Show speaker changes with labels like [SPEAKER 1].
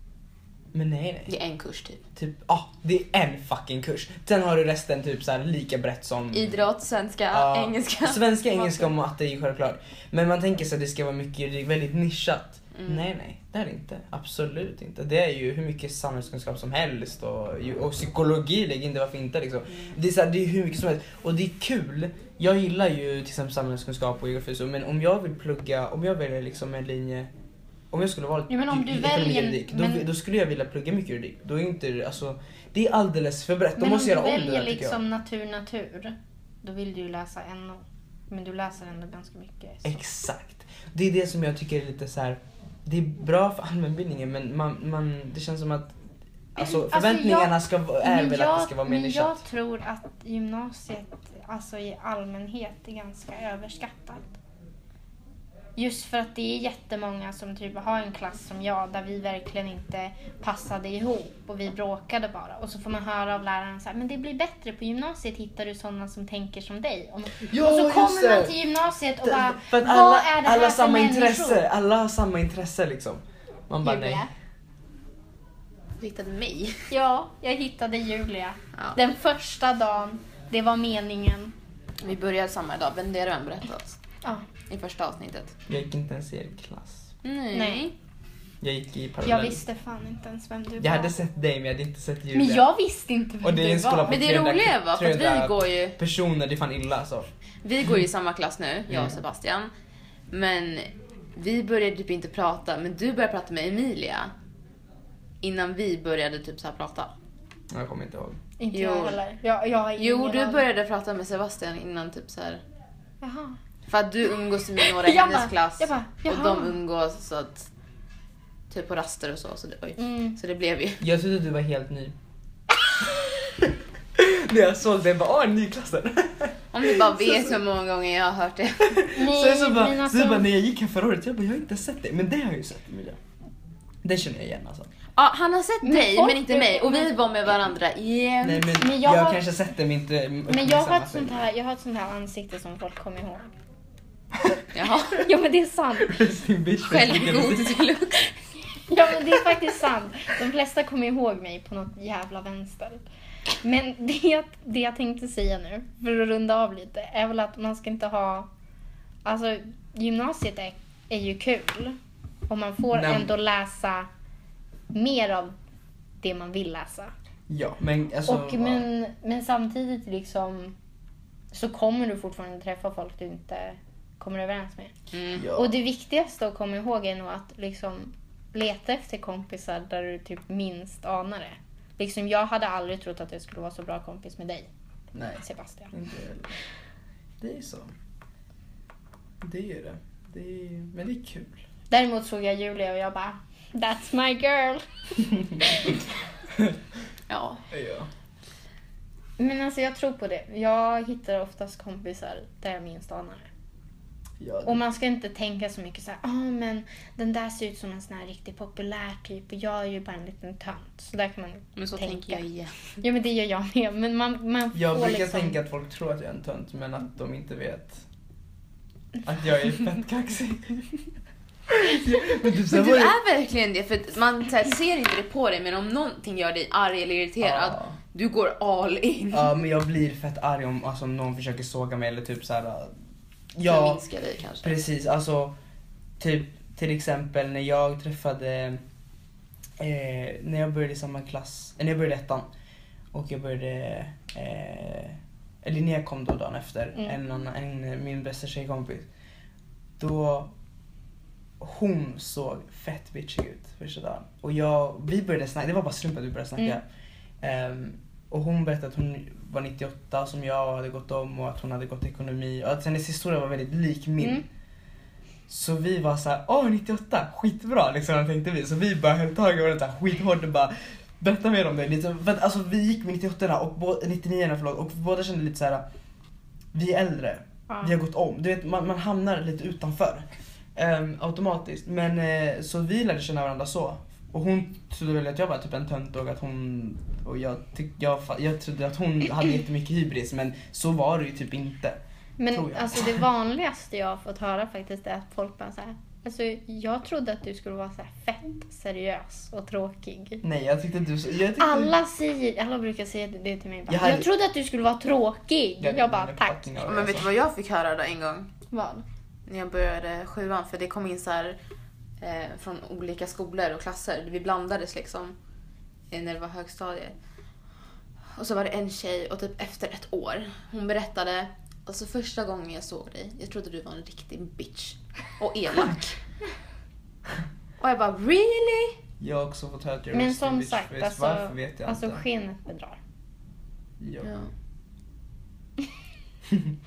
[SPEAKER 1] Men nej nej.
[SPEAKER 2] Det är en kurs typ.
[SPEAKER 1] Typ, ja ah, det är en fucking kurs. Sen har du resten typ så här lika brett som...
[SPEAKER 2] Idrott, svenska,
[SPEAKER 1] Mm. Ja.
[SPEAKER 2] engelska.
[SPEAKER 1] Svenska, engelska och matte är ju självklart. Men man tänker sig att det ska vara mycket juridik, väldigt nischat.
[SPEAKER 3] Mm.
[SPEAKER 1] Nej, nej, det är det inte. Absolut inte. Det är ju hur mycket samhällskunskap som helst och, ju- och psykologi, lägg in det varför inte liksom.
[SPEAKER 3] Mm.
[SPEAKER 1] Det är, så här, det är hur mycket som helst och det är kul. Jag gillar ju till exempel samhällskunskap och geografi så, men om jag vill plugga, om jag väljer liksom en linje om jag skulle vara
[SPEAKER 3] Ja, men om du
[SPEAKER 1] i- i
[SPEAKER 3] väljer-
[SPEAKER 1] ekonomi och juridik, då,
[SPEAKER 3] men-
[SPEAKER 1] då skulle jag vilja plugga mycket juridik. Då är inte det- alltså, det är alldeles för brett. Då
[SPEAKER 3] Men om
[SPEAKER 1] måste
[SPEAKER 3] du
[SPEAKER 1] jag göra om det
[SPEAKER 3] väljer
[SPEAKER 1] där, tycker jag.
[SPEAKER 3] liksom natur, natur, då vill du ju läsa NO. Men du läser ändå ganska mycket. Så.
[SPEAKER 1] Exakt. Det är det som jag tycker är lite så här. Det är bra för allmänbildningen men man, man, det känns som att alltså,
[SPEAKER 3] Alltså,
[SPEAKER 1] förväntningarna
[SPEAKER 3] jag-
[SPEAKER 1] ska, va- är väl att det ska vara mer
[SPEAKER 3] men jag
[SPEAKER 1] nischat.
[SPEAKER 3] tror att gymnasiet alltså i allmänhet är ganska överskattat. Just för att det är jättemånga som typ har en klass som jag där vi verkligen inte passade ihop och vi bråkade bara. Och så får man höra av läraren så här, men det blir bättre på gymnasiet hittar du sådana som tänker som dig. Om-
[SPEAKER 1] Ja,
[SPEAKER 3] och så
[SPEAKER 1] just
[SPEAKER 3] kommer man
[SPEAKER 1] det.
[SPEAKER 3] till gymnasiet och bara,
[SPEAKER 1] För att
[SPEAKER 3] vad
[SPEAKER 1] alla,
[SPEAKER 3] är det här
[SPEAKER 1] alla
[SPEAKER 3] för
[SPEAKER 1] samma
[SPEAKER 3] människor?
[SPEAKER 1] intresse, alla har samma intresse liksom. Man bara nej.
[SPEAKER 3] Julia.
[SPEAKER 2] Du hittade mig.
[SPEAKER 3] Ja, jag hittade Julia.
[SPEAKER 2] Ja.
[SPEAKER 3] Den första dagen, det var meningen.
[SPEAKER 2] Vi började samma dag, men det har du redan berättat.
[SPEAKER 3] Ja.
[SPEAKER 2] I första avsnittet.
[SPEAKER 1] Jag gick inte ens i er klass.
[SPEAKER 2] Nej.
[SPEAKER 3] Nej.
[SPEAKER 1] Jag gick i
[SPEAKER 3] Jag
[SPEAKER 1] parallell.
[SPEAKER 3] visste fan inte ens vem du var.
[SPEAKER 1] Jag hade sett dig men jag hade inte sett Julia.
[SPEAKER 3] men jag visste inte vem
[SPEAKER 1] Och det är
[SPEAKER 3] du
[SPEAKER 1] en skola
[SPEAKER 3] var.
[SPEAKER 1] på
[SPEAKER 2] Men det
[SPEAKER 1] 300
[SPEAKER 2] roliga var, för att vi
[SPEAKER 1] 300
[SPEAKER 2] går ju...
[SPEAKER 1] Personer, det är fan illa alltså.
[SPEAKER 2] Vi går ju i samma klass nu, jag och Sebastian. Men vi började typ inte prata, men du började prata med Emilia. Innan vi började typ så här prata.
[SPEAKER 1] Jag kommer inte ihåg.
[SPEAKER 3] Inte
[SPEAKER 2] Jo.
[SPEAKER 3] jag heller. Jag, jag har ingen
[SPEAKER 2] Jo, du
[SPEAKER 3] aning.
[SPEAKER 2] började prata med Sebastian innan typ så här.
[SPEAKER 3] Jaha.
[SPEAKER 2] För att du umgås med några i
[SPEAKER 3] Jag
[SPEAKER 2] hennes
[SPEAKER 3] bara-
[SPEAKER 2] klass.
[SPEAKER 3] jag bara,
[SPEAKER 2] och
[SPEAKER 3] jaha.
[SPEAKER 2] de umgås så att... Typ på raster och så. Så det, oj.
[SPEAKER 3] Mm.
[SPEAKER 2] Så det blev ju...
[SPEAKER 1] Jag trodde du var helt ny. När jag såg dig bara åh nyklassen.
[SPEAKER 2] Om du bara vet hur många gånger jag har hört det.
[SPEAKER 3] Nej,
[SPEAKER 1] Sen så bara,
[SPEAKER 3] men
[SPEAKER 1] så
[SPEAKER 3] alltså,
[SPEAKER 1] jag bara när jag gick här förra året, jag bara jag har inte sett dig. Men det har jag ju sett Emilia. Det känner jag igen
[SPEAKER 3] Mm.
[SPEAKER 1] alltså.
[SPEAKER 2] Ja, han har sett
[SPEAKER 3] Men
[SPEAKER 2] dig
[SPEAKER 3] folk-
[SPEAKER 2] men inte mig och vi var med varandra igen.
[SPEAKER 1] Nej men,
[SPEAKER 3] Men jag
[SPEAKER 1] jag,
[SPEAKER 3] har-
[SPEAKER 1] kanske har sett dig men inte
[SPEAKER 3] men jag har,
[SPEAKER 1] uppmärksammat
[SPEAKER 3] ett sånt
[SPEAKER 1] dig.
[SPEAKER 3] här, jag har ett sånt här ansikte som folk kommer ihåg.
[SPEAKER 2] Jaha.
[SPEAKER 3] Ja men det är sant.
[SPEAKER 1] Resting bitch face, vilken-
[SPEAKER 2] Självgod deluxe.
[SPEAKER 3] Ja men det är faktiskt sant. De flesta kommer ihåg mig på något jävla vänster. Men det, det jag tänkte säga nu, för att runda av lite, är väl att man ska inte ha... Alltså gymnasiet är, är ju kul. Och man får
[SPEAKER 1] Nej.
[SPEAKER 3] ändå läsa mer av det man vill läsa.
[SPEAKER 1] Ja men alltså.
[SPEAKER 3] och, men, men samtidigt liksom så kommer du fortfarande träffa folk du inte kommer överens med.
[SPEAKER 2] Mm.
[SPEAKER 1] ja.
[SPEAKER 3] Och det viktigaste att komma ihåg är nog att liksom leta efter kompisar där du typ minst anar det. Liksom jag hade aldrig trott att jag skulle vara så bra kompis med dig,
[SPEAKER 1] Nej,
[SPEAKER 3] Sebastian.
[SPEAKER 1] inte jag heller. Det är så. Det är ju det. det är, men det är kul.
[SPEAKER 3] Däremot såg jag Julia och jag bara That's my girl.
[SPEAKER 2] Ja.
[SPEAKER 1] Ja.
[SPEAKER 3] Men alltså jag tror på det. Jag hittar oftast kompisar där jag minst anar det.
[SPEAKER 1] Ja,
[SPEAKER 3] Och man ska inte tänka så mycket så här, ah men den där ser ut som en sån här riktigt populär typ och jag är ju bara en liten tönt. Så där kan man
[SPEAKER 2] Men så
[SPEAKER 3] tänka.
[SPEAKER 2] tänker jag igen.
[SPEAKER 3] Ja men det gör jag med. Men man, man
[SPEAKER 1] Jag
[SPEAKER 3] får
[SPEAKER 1] brukar
[SPEAKER 3] liksom...
[SPEAKER 1] tänka att folk tror att jag är en tönt men att de inte vet att jag är fett kaxig. men typ, så
[SPEAKER 2] Men
[SPEAKER 1] här
[SPEAKER 2] du
[SPEAKER 1] var det-
[SPEAKER 2] är verkligen det, för att man så här, ser inte det på dig men om någonting gör dig arg eller irriterad,
[SPEAKER 1] Ja.
[SPEAKER 2] du går all in.
[SPEAKER 1] Ja men jag blir fett arg om alltså, om någon försöker såga mig eller typ så här. äh,
[SPEAKER 2] För
[SPEAKER 1] Ja
[SPEAKER 2] minskar dig kanske.
[SPEAKER 1] precis alltså typ till exempel när jag träffade eh, när jag började i samma klass, eh, när jag började i ettan och jag började eh, eller när jag kom då dagen efter
[SPEAKER 3] Mm.
[SPEAKER 1] en, annan, en min bästa tjejkompis då hon såg fett bitchig ut första dagen.
[SPEAKER 3] Mm.
[SPEAKER 1] Och jag, vi började snacka, det var bara slump att vi började snacka. Ehm, och hon berättade att hon var 98 som jag hade gått om och att hon hade gått ekonomi och att hennes historia var väldigt lik min.
[SPEAKER 3] Mm.
[SPEAKER 1] Så vi var så här, åh 98, skitbra liksom tänkte vi. Så vi bara höll tag i varandra så här skithårt och bara berätta mer om det. Lite, för att, alltså, vi gick med 98 och bå- 99 förlåt och båda kände lite så här, vi är äldre,
[SPEAKER 3] Ja.
[SPEAKER 1] vi har gått om. Du vet man, man hamnar lite utanför ehm, automatiskt. Men eh, så vi lärde känna varandra så. Och hon trodde väl att jag var typ en tönt och att hon och jag, tyck, jag, fa- jag trodde att hon hade jättemycket hybris men så var det ju typ inte. tror
[SPEAKER 3] Men
[SPEAKER 1] jag.
[SPEAKER 3] alltså det vanligaste jag har fått höra faktiskt är att folk bara såhär, alltså jag trodde att du skulle vara såhär fett seriös och tråkig.
[SPEAKER 1] Nej jag tyckte du... Jag tyckte,
[SPEAKER 3] Alla säger, alla brukar säga det till mig. Bara,
[SPEAKER 1] Jag
[SPEAKER 3] jag,
[SPEAKER 1] hade-
[SPEAKER 3] trodde att du skulle vara tråkig. Jag, bara,
[SPEAKER 1] men
[SPEAKER 3] tack.
[SPEAKER 1] fucking
[SPEAKER 2] Men vet du vad jag fick höra då en gång?
[SPEAKER 3] Vad?
[SPEAKER 2] när jag började sjuan för det kom in så här eh, från olika skolor och klasser. Vi blandades liksom eh, när det var högstadiet. Och så var det en tjej och typ efter ett år hon berättade Alltså första gången jag såg dig, jag trodde du var en riktig bitch och elak. och jag bara really?
[SPEAKER 1] Jag har också fått höra att jag är
[SPEAKER 3] Men
[SPEAKER 1] en stor
[SPEAKER 3] som
[SPEAKER 1] bitch
[SPEAKER 3] sagt,
[SPEAKER 1] face.
[SPEAKER 3] alltså,
[SPEAKER 1] Varför vet jag
[SPEAKER 3] alltså
[SPEAKER 1] inte.
[SPEAKER 3] skenet bedrar.
[SPEAKER 1] Ja.